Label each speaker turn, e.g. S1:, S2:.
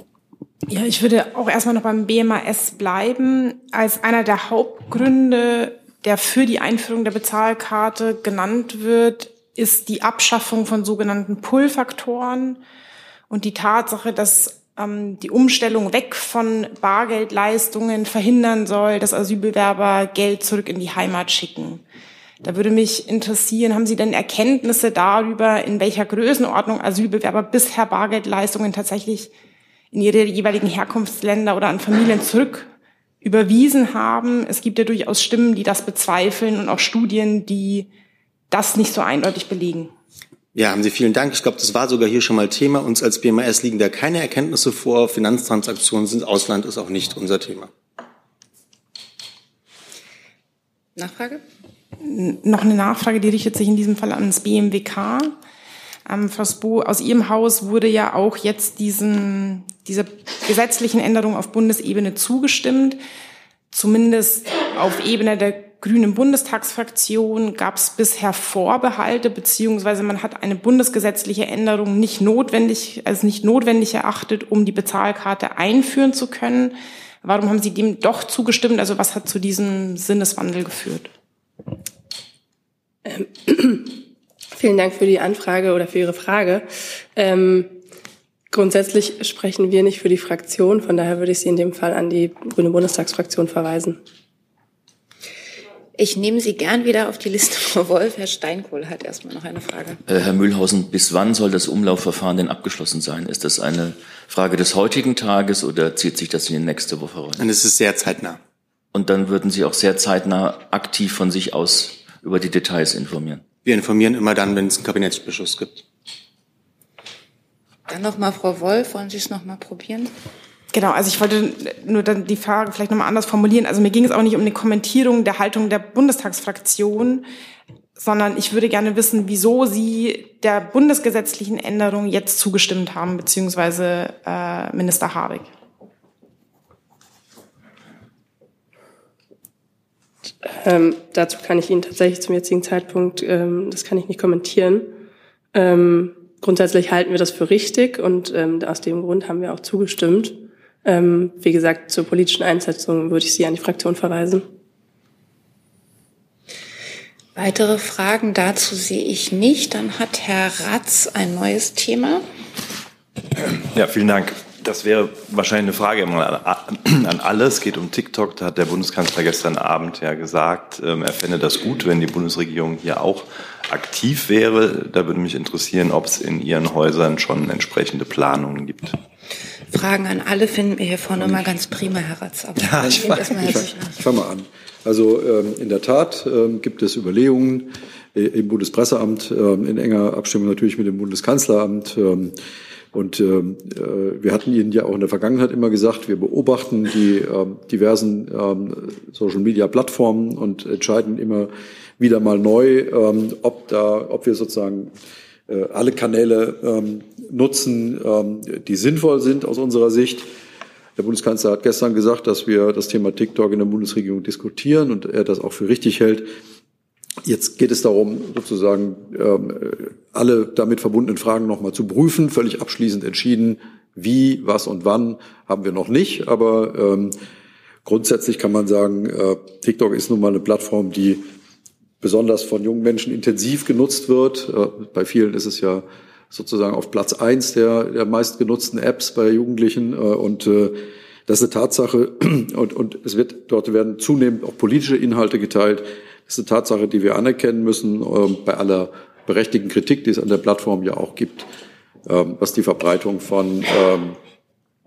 S1: Ja, ich würde auch erstmal noch beim BMAS bleiben. Als einer der Hauptgründe, der für die Einführung der Bezahlkarte genannt wird, ist die Abschaffung von sogenannten Pull-Faktoren und die Tatsache, dass ähm, die Umstellung weg von Bargeldleistungen verhindern soll, dass Asylbewerber Geld zurück in die Heimat schicken. Da würde mich interessieren, haben Sie denn Erkenntnisse darüber, in welcher Größenordnung Asylbewerber bisher Bargeldleistungen tatsächlich in ihre jeweiligen Herkunftsländer oder an Familien zurück überwiesen haben? Es gibt ja durchaus Stimmen, die das bezweifeln und auch Studien, die das nicht so eindeutig belegen.
S2: Ja, haben Sie vielen Dank. Ich glaube, das war sogar hier schon mal Thema. Uns als BMAS liegen da keine Erkenntnisse vor. Finanztransaktionen sind Ausland, ist auch nicht unser Thema.
S3: Nachfrage?
S1: Noch eine Nachfrage, die richtet sich in diesem Fall an das BMWK. Ähm, Frau Spo, aus Ihrem Haus wurde ja auch jetzt diesen, dieser gesetzlichen Änderung auf Bundesebene zugestimmt. Zumindest auf Ebene der grünen Bundestagsfraktion gab es bisher Vorbehalte, beziehungsweise man hat eine bundesgesetzliche Änderung nicht notwendig, als nicht notwendig erachtet, um die Bezahlkarte einführen zu können. Warum haben Sie dem doch zugestimmt? Also was hat zu diesem Sinneswandel geführt?
S4: Ähm, vielen Dank für die Anfrage oder für Ihre Frage. Ähm, grundsätzlich sprechen wir nicht für die Fraktion, von daher würde ich Sie in dem Fall an die Grüne Bundestagsfraktion verweisen.
S3: Ich nehme Sie gern wieder auf die Liste, Frau Wolf. Herr Steinkohl hat erstmal noch eine Frage.
S5: Äh, Herr Mühlhausen, bis wann soll das Umlaufverfahren denn abgeschlossen sein? Ist das eine Frage des heutigen Tages oder zieht sich das in die nächste Woche rein?
S2: Und es ist sehr zeitnah.
S5: Und dann würden Sie auch sehr zeitnah aktiv von sich aus über die Details informieren?
S2: Wir informieren immer dann, wenn es einen Kabinettsbeschluss gibt.
S3: Dann noch mal Frau Wolf, wollen Sie es noch mal probieren?
S1: Genau, also ich wollte nur dann die Frage vielleicht nochmal anders formulieren. Also mir ging es auch nicht um eine Kommentierung der Haltung der Bundestagsfraktion, sondern ich würde gerne wissen, wieso Sie der bundesgesetzlichen Änderung jetzt zugestimmt haben, beziehungsweise äh, Minister Habeck.
S4: Ähm, dazu kann ich Ihnen tatsächlich zum jetzigen Zeitpunkt, ähm, das kann ich nicht kommentieren. Ähm, grundsätzlich halten wir das für richtig und ähm, aus dem Grund haben wir auch zugestimmt. Ähm, wie gesagt, zur politischen Einsetzung würde ich Sie an die Fraktion verweisen.
S3: Weitere Fragen dazu sehe ich nicht. Dann hat Herr Ratz ein neues Thema.
S6: Ja, vielen Dank. Das wäre wahrscheinlich eine Frage an alle. Es geht um TikTok. Da hat der Bundeskanzler gestern Abend ja gesagt, ähm, er fände das gut, wenn die Bundesregierung hier auch aktiv wäre. Da würde mich interessieren, ob es in Ihren Häusern schon entsprechende Planungen gibt.
S3: Fragen an alle finden wir hier vorne mal ganz prima, Herr Ratz. Aber
S7: ja, ich, fang, fange mal an. Also ähm, in der Tat ähm, gibt es Überlegungen äh, im Bundespresseamt, ähm, in enger Abstimmung natürlich mit dem Bundeskanzleramt. Ähm, und ähm, äh, wir hatten Ihnen ja auch in der Vergangenheit immer gesagt, wir beobachten die ähm, diversen Social-Media-Plattformen und entscheiden immer wieder mal neu, ob da, ob wir sozusagen alle Kanäle ähm, nutzen, ähm, die sinnvoll sind aus unserer Sicht. Der Bundeskanzler hat gestern gesagt, dass wir das Thema TikTok in der Bundesregierung diskutieren und er das auch für richtig hält. Jetzt geht es darum, sozusagen ähm, alle damit verbundenen Fragen nochmal zu prüfen. Völlig abschließend entschieden, wie, was und wann haben wir noch nicht. Aber ähm, grundsätzlich kann man sagen, äh, TikTok ist nun mal eine Plattform, die besonders von jungen Menschen intensiv genutzt wird. Äh, bei vielen ist es ja sozusagen auf Platz eins der, der meistgenutzten Apps bei Jugendlichen. Äh, und äh, das ist eine Tatsache. Und, und es wird, dort werden zunehmend auch politische Inhalte geteilt. Das ist eine Tatsache, die wir anerkennen müssen, ähm, bei aller berechtigten Kritik, die es an der Plattform ja auch gibt, ähm, was die Verbreitung von, ähm,